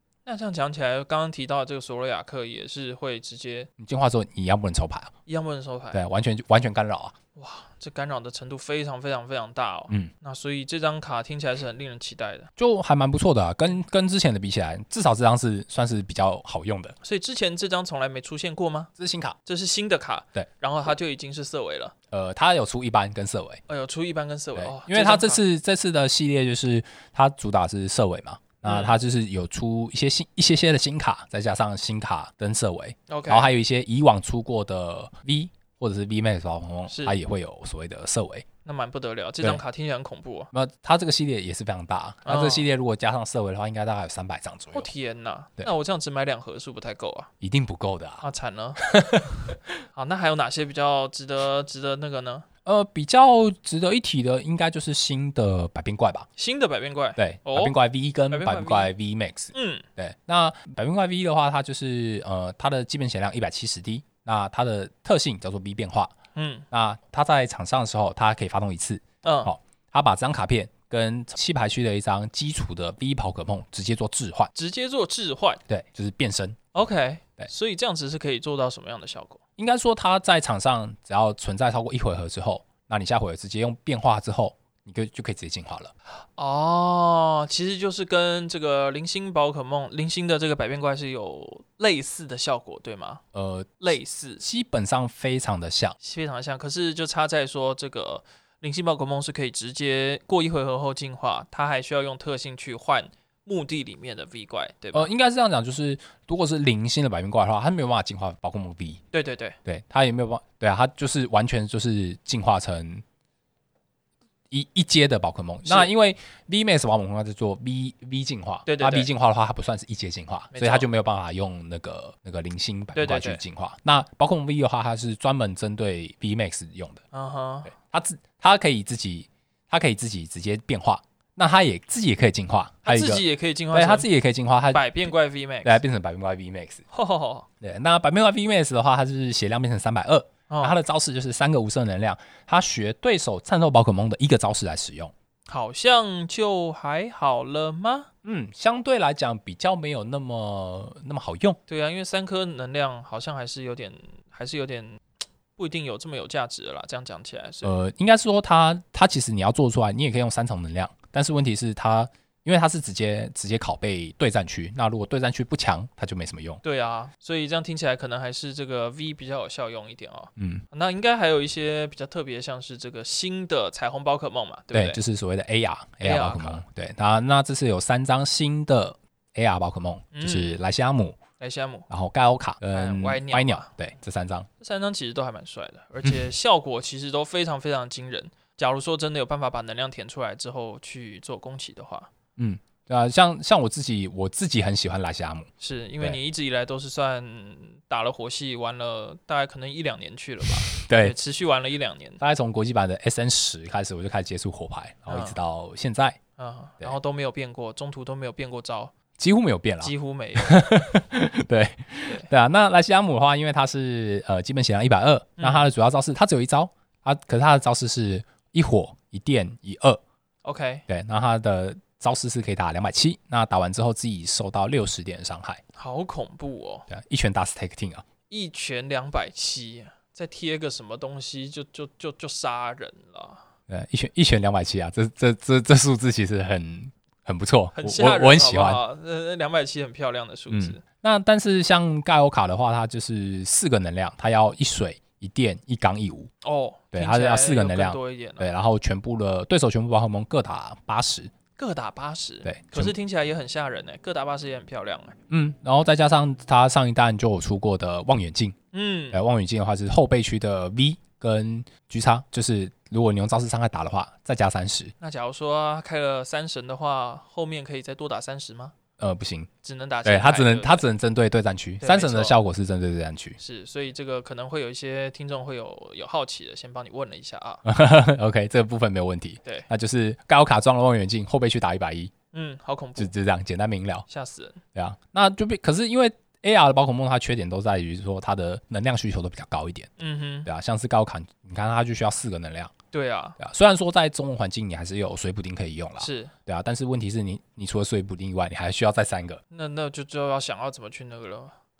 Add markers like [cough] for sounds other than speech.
那这样讲起来，刚刚提到的这个索罗亚克也是会直接你进化之后，你一样不能抽牌啊，一样不能收牌，对，完全完全干扰啊。这干扰的程度非常非常非常大哦。嗯，那所以这张卡听起来是很令人期待的。就还蛮不错的、啊，跟跟之前的比起来，至少这张是算是比较好用的。所以之前这张从来没出现过吗？这是新卡，这是新的卡，对，然后它就已经是色违了。呃，它有出一般跟色尾，哎呦，出一般跟色违对哦，，因为它这张卡次这次的系列就是它主打是色尾嘛，嗯那它就是有出一些新一些些的新卡，再加上新卡跟色尾， OK，然后还有一些以往出过的 V 或者是 V Max 宝可梦是，它也会有所谓的色尾。那蛮不得了，这对张卡听起来很恐怖哦。那它这个系列也是非常大，哦那这个系列如果加上色尾的话，应该大概有三百张左我右，哦天哪，对那我这样只买两盒是不太够啊，一定不够的啊。啊惨了。 [laughs] 好，那还有哪些比较值得值得那个呢？呃，比较值得一提的应该就是新的百变怪吧？新的百变怪，对，哦百变怪 V 跟百变百怪变怪 V Max。嗯，对，那百变怪 V 的话，它就是呃，它的基本血量一百七十滴，那它的特性叫做 V 变化。嗯那它在场上的时候，它可以发动一次，嗯，好它把这张卡片跟七排区的一张基础的 V 宝可梦直接做置换，直接做置换对，就是变身。 ，OK，对所以这样子是可以做到什么样的效果？应该说，它在场上只要存在超过一回合之后，那你下回合直接用变化之后，你就就可以直接进化了。哦，其实就是跟这个零星宝可梦、零星的这个百变怪是有类似的效果，对吗？呃，类似，基本上非常的像。非常像，可是就差在说这个零星宝可梦是可以直接过一回合后进化，它还需要用特性去换墓地里面的 V 怪，对吧？呃，应该是这样讲，就是如果是零星的百变怪的话，它没有办法进化宝可梦 V，对对对，对，它也没有办法，对啊，它就是完全就是进化成一一阶的宝可梦。是那因为 V Max 宝可梦它就做 V V 进化，对对它对 V 进化的话，它不算是一阶进化，没错所以它就没有办法用那个那个零星百变怪对对对去进化。那宝可梦 V 的话，它是专门针对 V Max 用的，嗯哼，对，它自它可以自己它可以自己直接变化。那它也自己也可以进化，还它有一自个己也可以进化对成，它自己也可以进化，它百变怪 VMAX，对它变成百变怪 VMAX。 [laughs] 吼吼吼，对，那百变怪 VMAX 的话，它就是血量变成三百二，哦然后它的招式就是三个无色能量，它学对手战斗宝可梦的一个招式来使用。好像就还好了吗？嗯，相对来讲比较没有那么那么好用。对啊，因为三颗能量好像还是有点，还是有点不一定有这么有价值了啦。这样讲起来是，呃，应该是说它它其实你要做出来，你也可以用三重能量，但是问题是它因为它是直接直接拷贝对战区，那如果对战区不强，它就没什么用。对啊，所以这样听起来可能还是这个 V 比较有效用一点哦。嗯，那应该还有一些比较特别，像是这个新的彩虹宝可梦嘛，对，不就对？是所谓的 AR AR 宝可梦。对，那那这次有三张新的 AR 宝可梦，嗯就是莱西阿姆，莱西亚姆然后盖欧卡跟嗯歪鸟歪鸟嘛，对，这三张。这三张其实都还蛮帅的， [laughs] 而且效果其实都非常非常惊人。假如说真的有办法把能量填出来之后去做攻击的话，对啊，像像我自己，我自己很喜欢莱西阿姆，是因为对你一直以来都是算打了火系，玩了大概可能一两年去 [laughs] 了吧，对，持续玩了一两年大概从国际版的 SN 十开始，我就开始接触火牌，然嗯后一直到现在、啊，对然后都没有变过，中途都没有变过招，几乎没有变啦。几乎没有。对，对啊。那莱西阿姆的话，因为它是呃基本血量一百二，那嗯它的主要招式它只有一招，它可是它的招式是一火一电一二， OK，对，那它的招式是可以打两百七，那打完之后自己受到六十点的伤害，好恐怖哦，对、啊，一拳打死 Take Team 啊，一拳两百七，再贴个什么东西就就就就杀人了，对，啊一拳一拳两百七啊，这这这这数字其实很很不错，很嗯我吓人我我很喜欢。好不好呃，两百七很漂亮的数字。那但是像盖欧卡的话，它就是四个能量，它要一水一电一钢一无，哦，对听它起要来四个有更能量多一点了，对，然后全部的对手全部宝可梦各打八十，各打八十，对可全是部听起来也很吓人呢，欸各打八十也很漂亮哎，嗯，然后再加上它上一弹就有出过的望远镜，嗯，呃，望远镜的话是后备区的 V 跟 G 叉，就是如果你用招式伤害打的话，再加三十，那假如说开了三神的话，后面可以再多打三十吗？呃，不行，只能打对，前它排只能对不它对只能针对对战区，对三没神的错效果是针对对战区 [laughs] 是，所以这个可能会有一些听众会有有好奇的，先帮你问了一下啊。 ，OK，这个部分没有问题，对，那就是盖欧卡装了望远镜，后备区打一百一，嗯，好恐就怖，就这样简单明了。吓死人。对啊，那就变可是因为 AR 的宝可梦，它缺点都在于说它的能量需求都比较高一点，嗯哼，对啊，像是高卡，你看它就需要四个能量，对啊，对啊。虽然说在中文环境你还是有水补丁可以用啦，是，对啊，但是问题是你你除了水补丁以外，你还需要再三个，那那就就要想要怎么去那个了。